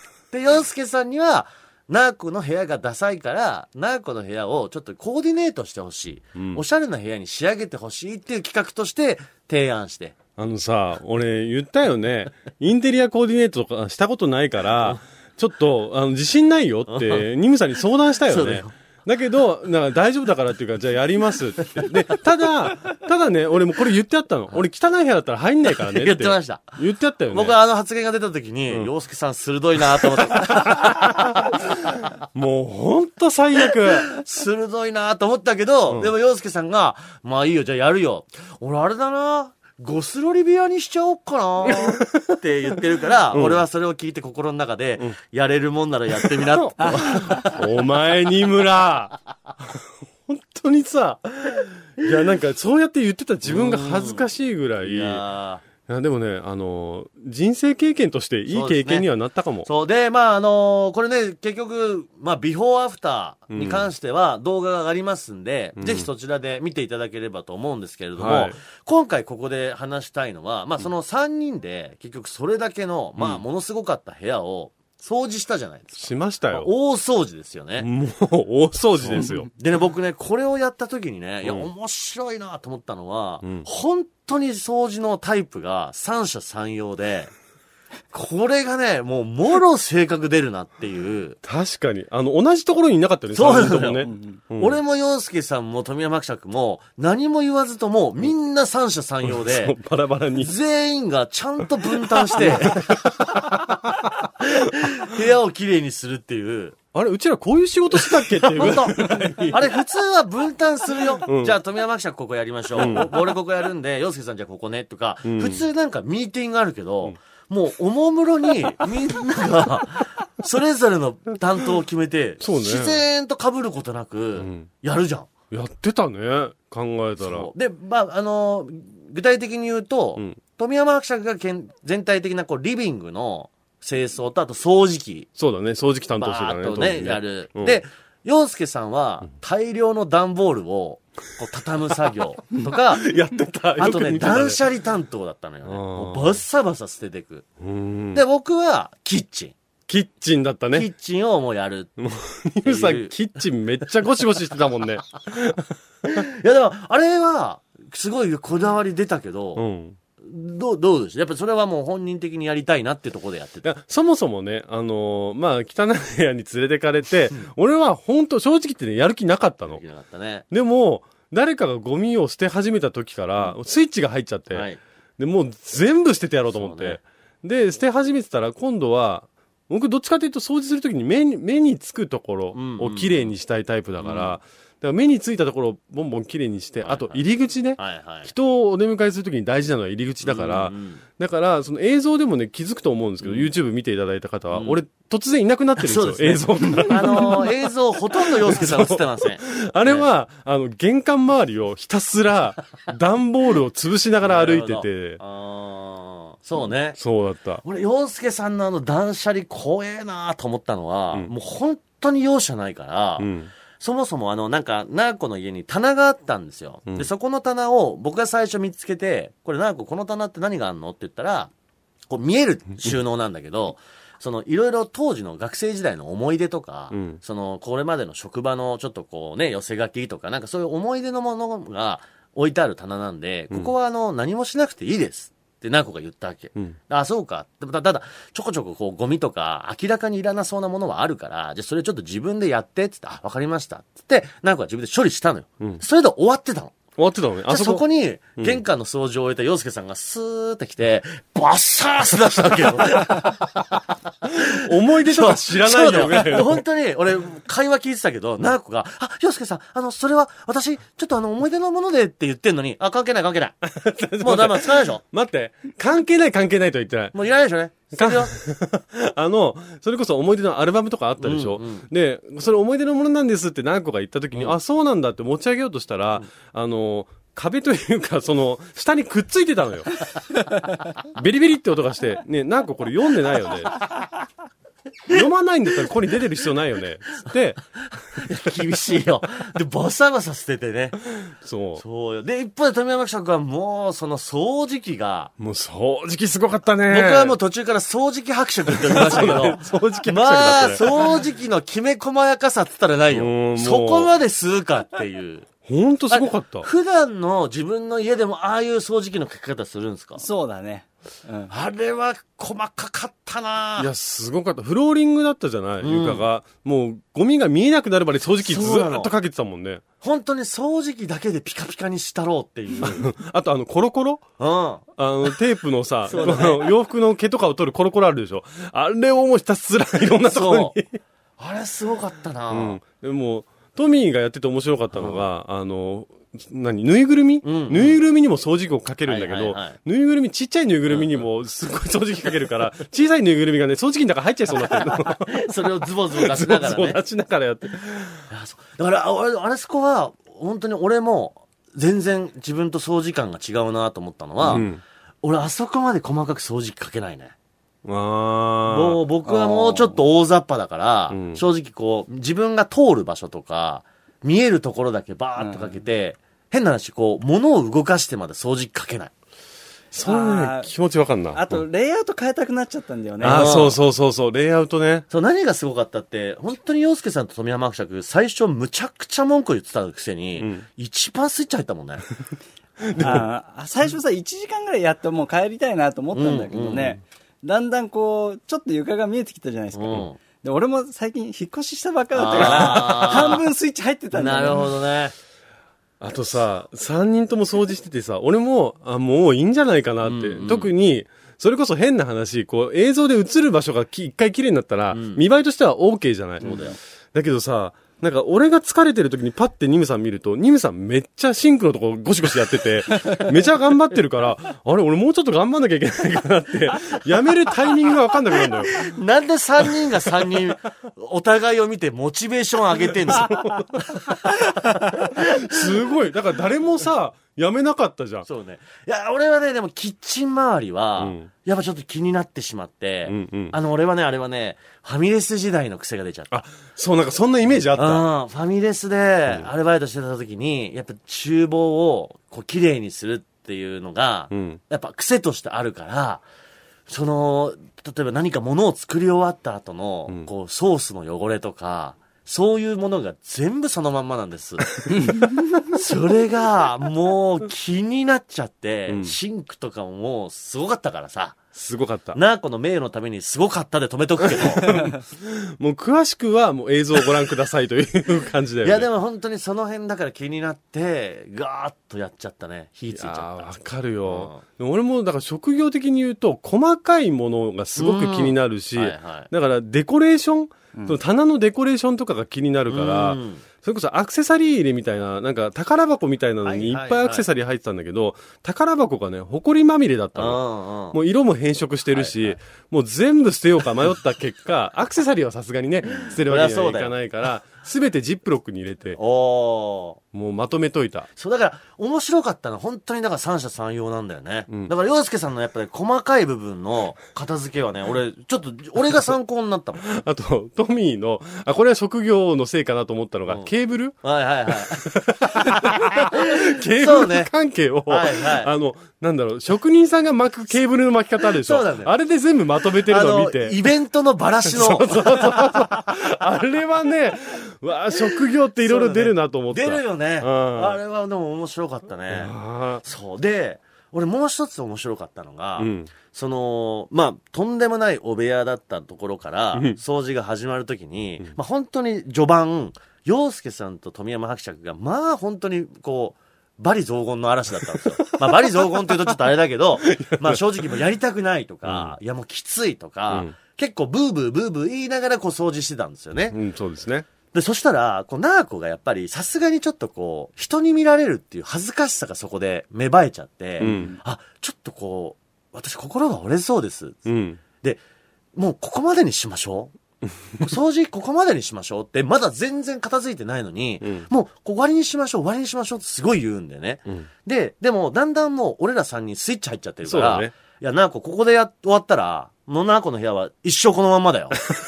で、洋介さんには、ナーコの部屋がダサいから、ナーコの部屋をちょっとコーディネートしてほしい。んおしゃれな部屋に仕上げてほしいっていう企画として提案して。あのさ、俺言ったよね。インテリアコーディネートとかしたことないから、ちょっと、あの、自信ないよ って、ニムさんに相談したそようだねよ。だけど、な大丈夫だからっていうか、じゃあやりますって。で、ただ、ただね、俺もこれ言ってあったの。俺汚い部屋だったら入んないからねって。言ってました。言ってあったよね。僕はあの発言が出た時に、洋介さん鋭いなと思って、 もうほんと最悪。鋭いなと思ったけど、でも洋介さんが、まあいいよ、じゃあやるよ。俺あれだなゴスロリ部屋にしちゃおっかな って言ってるから、俺はそれを聞いて心の中で、やれるもんならやってみなって。お前、ニムラ。本当にさ。いや、なんかそうやって言ってた自分が恥ずかしいぐらい。いやいやでもね、あの、人生経験としていい経験にはなったかも。そう。で、まあ、あのーこれね、結局、まあ、ビフォーアフターに関しては動画が上がりますんで、ぜひそちらで見ていただければと思うんですけれども、はい今回ここで話したいのは、まあ、その3人で、結局それだけの、まあ、ものすごかった部屋を掃除したじゃないですか。しましたまあよ。大掃除ですよね。もう、大掃除ですよ。でね、僕ね、これをやった時にね、いや、うん面白いなと思ったのは、うん本当に掃除のタイプが三者三様で、これがね、もう、もろ性格出るなっていう。確かに。あの、同じところにいなかったよね、そうなのよ三人ともね。うん俺も洋介さんも富山伯爵も、何も言わずとも、みんな三者三様そうで、 バラバラに。全員がちゃんと分 担して、部屋をきれいにするっていう。あれ、うちらこういう仕事したっけっていうぐら 本い。当あれ普通は分担するよ。うんじゃあ富山記者ここやりましょう。お俺ここやるんで、洋介さんじゃあここねとか、ん普通なんかミーティングあるけど、もうおもむろにみんなが、それぞれの担当を決めて、そうね自然と被ることなくん、やるじゃん。やってたね。考えたら。で、まあ、あのー具体的に言うと、うん富山伯爵がけん全体的なこうリビングの清掃と、あと掃除機、そうだね。掃除機担当バしてたーねッ。と当時ね、やる。うんで、洋介さんは、大量の段ボールを、こう、畳む作業 とか、やってた。あとよくね、見てた断捨離担当だったのよね。あーもうバッサバサ捨ててく。うんで、僕は、キッチン。キッチンだったキね。ッチンをもうやる。いニムさん、キッチンめっちゃゴシゴシしてたもん ね。や、でも、あれは、すごいこだわり出たけうど、ん。どう、どうでしたやっぱそれはもう本人的にやりたいなってとこでやっていた。やそもそもね、あのーまあ、汚い部屋に連れてかれて、俺は本当正直言ってね、やる気なかったでのき。なかったね。でも、誰かがゴミを捨て始めた時から、スイッチが入っちゃって、はい。で、もう全部捨ててやろうと思っそて。うねで、捨て始めてたら、今度は、僕どっちかというと掃除するときに目に、目につくところうんうをんきれいにしたいタイプだから、だから目についたところをボンボンきれいにして、はいはいあと入り口ね。はいはい。人をお出迎えするときに大事なのは入り口だから、うんうんだから、その映像でもね、気づくと思うんですけど、YouTube 見ていただいた方は、うん俺、突然いなくなってるんですそうよ、ですね映像が。あのー映像ほとんど洋介さん映ってま せん。あれは、あの、玄関周りをひたす ら、段ボールを潰しながら歩いてて、ああ、そうね。そうだった。俺、洋介さんのあの断捨離怖えなと思ったのは、うんもう本当に容赦ないから、うん。そもそもあの、なんか、ナーコの家に棚があったんですよ。うんで、そこの棚を僕が最初見つけて、これナーコこの棚って何があんのって言ったら、こう見える収納なんだけど、そのいろいろ当時の学生時代の思い出とか、うんそのこれまでの職場のちょっとこうね、寄せ書きとか、なんかそういう思い出のものが置いてある棚なんで、ここはあの、何もしなくていいですってナーコが言ったわけ。うん。あ、そうか。でもたただ、ちょこちょここうゴミとか明らかにいらなそうなものはあるから、じゃあそれちょっと自分でやって、つって、あ、わかりました。つって、なんか自分で処理したのよ。うんそれで終わってたの。終わってたのね。ああそそここ。に、玄関の掃除を終えた洋介さんがスーって来て、バッサーって出したわけよ。思い 出とか知らないよ、ぐらいそうだの。本当に、俺、会話聞いてたけど、ナーコが、あ、洋介さん、あの、それは、私、ちょっとあの、思い出のものでって言ってんのに、あ、関係ない関 係ない。もうだ、まあ、使わないでしょ。待って、関係ない関係ないとは言ってない。もういらないでしょね。捨 てるよ。あの、それこそ思い出のアルバムとかあったでしょ、うんうんで、それ思い出のものなんですって何個か言った時に、あ、そうなんだって持ち上げようとしたら、あの、壁というか、その、下にくっついてたのよ。 ベリベリって音がして、ね、何個これ読んでないよね。読まないんだったらここに出てる必要ないよね。つって、厳しいよ。で、バサバサ捨ててね。そう。そうよ。で、一方で富山記者はもう、その掃除機が、もう掃除機すごかったね。僕はもう途中から掃除機伯爵って呼び ましたけど、掃除機伯爵だったねまあ、掃除機のきめ細やかさって言ったらないうんもよ。うそこまで吸うかっていう。ほんとすごかった。普段の自分の家でもああいう掃除機のかけ方するんですかそうだね。うん。あれは細かかったないや、すごかった。フローリングだったじゃない、床が。もう、ゴミが見えなくなるまで掃除機ずそうなのーっとかけてたもんね。本当に掃除機だけでピカピカにしたろうって いう。うん。あと、あの、コロコロああ の、テープのさ、そうだねこの洋服の毛とかを取るコロコロあるでしょ。あれをもうひたすらいろんなところに。れすごかったな、うん。でも、トミーがやってて面白かったのが、あの、何ぬいぐるみ、うんうんぬいぐるみにも掃除機をかけるんだけど、はいはいはいぬいぐるみ、ちっちゃいぬいぐるみにもすごい掃除機かけるから、小さいぬいぐるみがね、掃除機の中入っちゃいそうになってるの。それをズボズボ 出しなが らそうね立。ちながらやって。あそうだから、あああれそこは、本当に俺も、全然自分と掃除感が違うなと思ったのは、うん俺、あそこまで細かく掃除機かけないね。あーもう僕はもうちょっと大雑把だから、うん正直こう、自分が通る場所とか、見えるところだけバーっとかけて、変な話、こう、物を動かしてまで掃除機かけない。それねあー気持ちわかんなあと、レイアウト変えたくなっちゃったんだよね。あうーんそうそうそうそうレイアウトねそう、何がすごかったって、本当に洋介さんと富山伯爵、最初むちゃくちゃ文句言ってたくせに、うん一番スイッチ入っ たもんね。あー最初さ、1時間ぐらいやってもう帰りたいなと思ったんだけどね、だんだんこう、ちょっと床が見えてきたじゃないで すか。うんで俺も最近引っ越ししたばっかだったから、あー半分スイッチ入ってたんなだよねるほどね。あとさ3人とも掃除しててさ俺もあもういいんじゃないかなって、うんうん特にそれこそ変な話こう映像で映る場所がき一回綺麗になったら、見栄えとしては OK じゃないだけどさなんか俺が疲れてる時にパッてニムさん見るとニムさんめっちゃシンクのとこゴシゴシやっててめちゃ頑張ってるからあれ俺もうちょっと頑張んなきゃいけないかなってやめるタイミングがわかんなくなるんだよなんで3人が3人、お互いを見てモチベーション上 げてんのすごいだから誰もさやめなかったじゃんそうね。いや、俺はね、でもキッチン周りは、うんやっぱちょっと気になってしまって、うんうんあの、俺はね、あれはね、ファミレス時代の癖が出ちゃった。あそうなんかそんなイメージあったうん、ファミレスでアルバイトしてた時に、やっぱ厨房をこう綺麗にするっていうのが、んやっぱ癖としてあるから、その、例えば何か物を作り終わった後の、んこう、ソースの汚れとか、そういうものが全部そのまんまなんです。 それが、もう気になっちゃって、うんシンクとかももうすごかったからさ、すごかったナーコの名誉のためにすごかったで止めとく けど、もう詳しくはもう映像をご覧くださいという感じだよいね。やでも本当にその辺だから気になって、ガーッとやっちゃったね。火ついちいやーゃわっかるよ。でも俺もだから職業的に言うと細かいものがすごく気になるし、うんはいはいだからデコレーション、その棚のデコレーションとかが気になるた。から、うんそれこそアクセサリー入れみたいな、なんか宝箱みたいなのにいはっいはいぱはいいアクセサリー入ってたんだけど、宝箱がね、埃まみれだったの。うんもう色も変色してるし、もう全部捨てようか迷った結果、 アクセサリーはさすがにね、捨てるわけにはいかないから、すべてジップロックに入れて、おーもうまとめといた。そう、だから、面白かったのは、本当にだから三者三様なんだよね。うんだから、洋介さんのやっぱり細かい部分の片付けはね、俺、ちょっと、俺が参考になった もん。あと、トミーの、あ、これは職業のせいかなと思ったのが、うんケーブルはいはいはい。ケ そーうブルね関係を、はいはいあの、なんだろう、職人さんが巻くケーブルの巻き方あるでしょそうなんだよあれで全部まとめてるあのをの見、て、イベントのバ ラシの、あれは ね、わあ職業っていろいろ出るなと思った。出るよね。うんあれはでも面白かったね。あそう。で、俺もう一つ面白かったのが、ー。うん。その、まあ、とんでもないお部屋だったところから、ん掃除が始まるときに、まあ、本当に序盤、洋介さんと富山伯爵が、まあ、本当に、こう、バリ雑言の嵐だった んですよ。まあ、バリ雑言っていうとちょっとあれだけど、まあ、正直もうやりたくないとか、いや、もうきついとか、うん結構ブーブーブーブー言いながら、こう、掃除してたんですよね。うん、そうですね。で、そしたら、こう、ナーコがやっぱり、さすがにちょっとこう、人に見られるっていう恥ずかしさがそこで芽生えちゃって、うんあ、ちょっとこう、私心が折れそうです。うん。で、もうここまでにしましょう。掃除ここまでにしましょうって、まだ全然片付いてないのに、うんもうこう終わりにしましょう、終わりにしましょうってすごい言うんだよね。うんで、でもだんだんもう俺ら3人スイッチ入っちゃってるかそうだら、ねいや、ナーコここでや終わったら、のナーコの部屋は一生このまんま だよ。